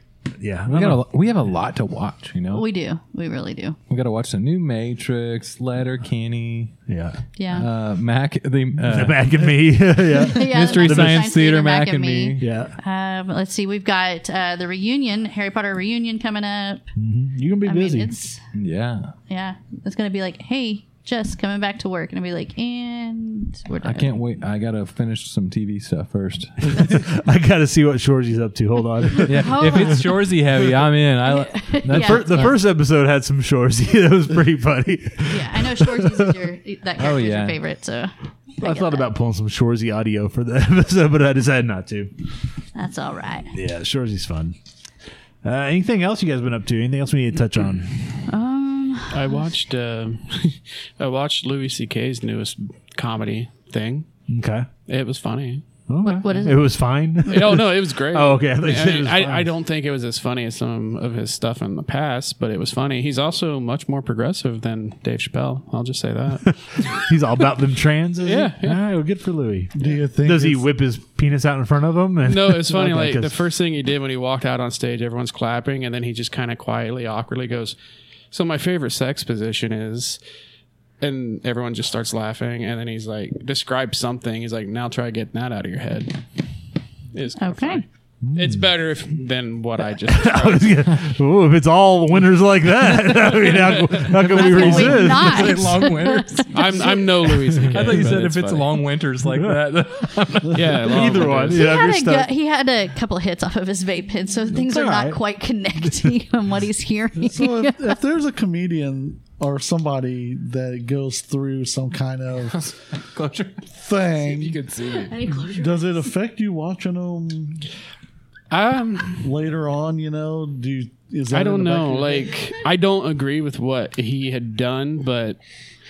yeah. We got a, we have a lot to watch. You know, we, We do. We really do. got to watch some new Matrix, Letter Kenny, yeah. Yeah. uh, Mac, the uh, Back at me. yeah. yeah Mystery the Science Theater, Mac and Me. Yeah. Um, let's see. We've got uh, the reunion, Harry Potter reunion coming up. You're going to I be busy. mean, it's Yeah, yeah, it's gonna be like, hey, Jess, coming back to work, and I'll be like, and we're done. I can't wait. I gotta finish some TV stuff first. I got to see what Shorzy's up to. Hold on. Yeah, Hold if it's Shorzy heavy, I'm in. I that's Yeah. Fir- the first episode had some Shorzy. that was pretty funny. Yeah, I know Shorty's is your that character is yeah. your favorite. So I thought about pulling some Shorzy audio for the episode, but I decided not to. that's all right. Yeah, Shorzy's fun. Uh, anything else you guys been up to? Anything else we need to touch on? I watched uh, I watched Louis C.K.'s newest comedy thing. Okay. It was funny. What, what is it? it? was fine. Oh no, it was great. Oh, okay. I thought you Mm-hmm. I, said it was I, fine. I don't think it was as funny as some of his stuff in the past, but it was funny. He's also much more progressive than Dave Chappelle. I'll just say that. He's all about them trans. Is Yeah, He? yeah. All right, well, good for Louis. Do you think Does he it's- whip his penis out in front of him? And no, it's funny. Okay, like the 'cause- first thing he did when he walked out on stage, everyone's clapping, and then he just kind of quietly, awkwardly goes, "So my favorite sex position is." And everyone just starts laughing, and then he's like, "Describe something." He's like, "Now try getting that out of your head." It's kinda Okay. funny. It's Hmm. better if, than what I just. I was gonna- Ooh, if it's all winners like that, I mean, how, how can we Absolutely resist? Oh, not. long winters. I'm I'm no Louis. CK, I thought you but said if it's funny. long winters like that. yeah, long Either one. windows. Yeah, He good had, a stuff. gu- he had a couple of hits off of his vape pen, so things all are not right. quite connecting on what he's hearing. So if, if there's a comedian or somebody that goes through some kind of Closure. thing, could see it. Any closure? does it affect you watching them Um, later on? You know, do you, is that I in don't the back of know. your- Like, I don't agree with what he had done, but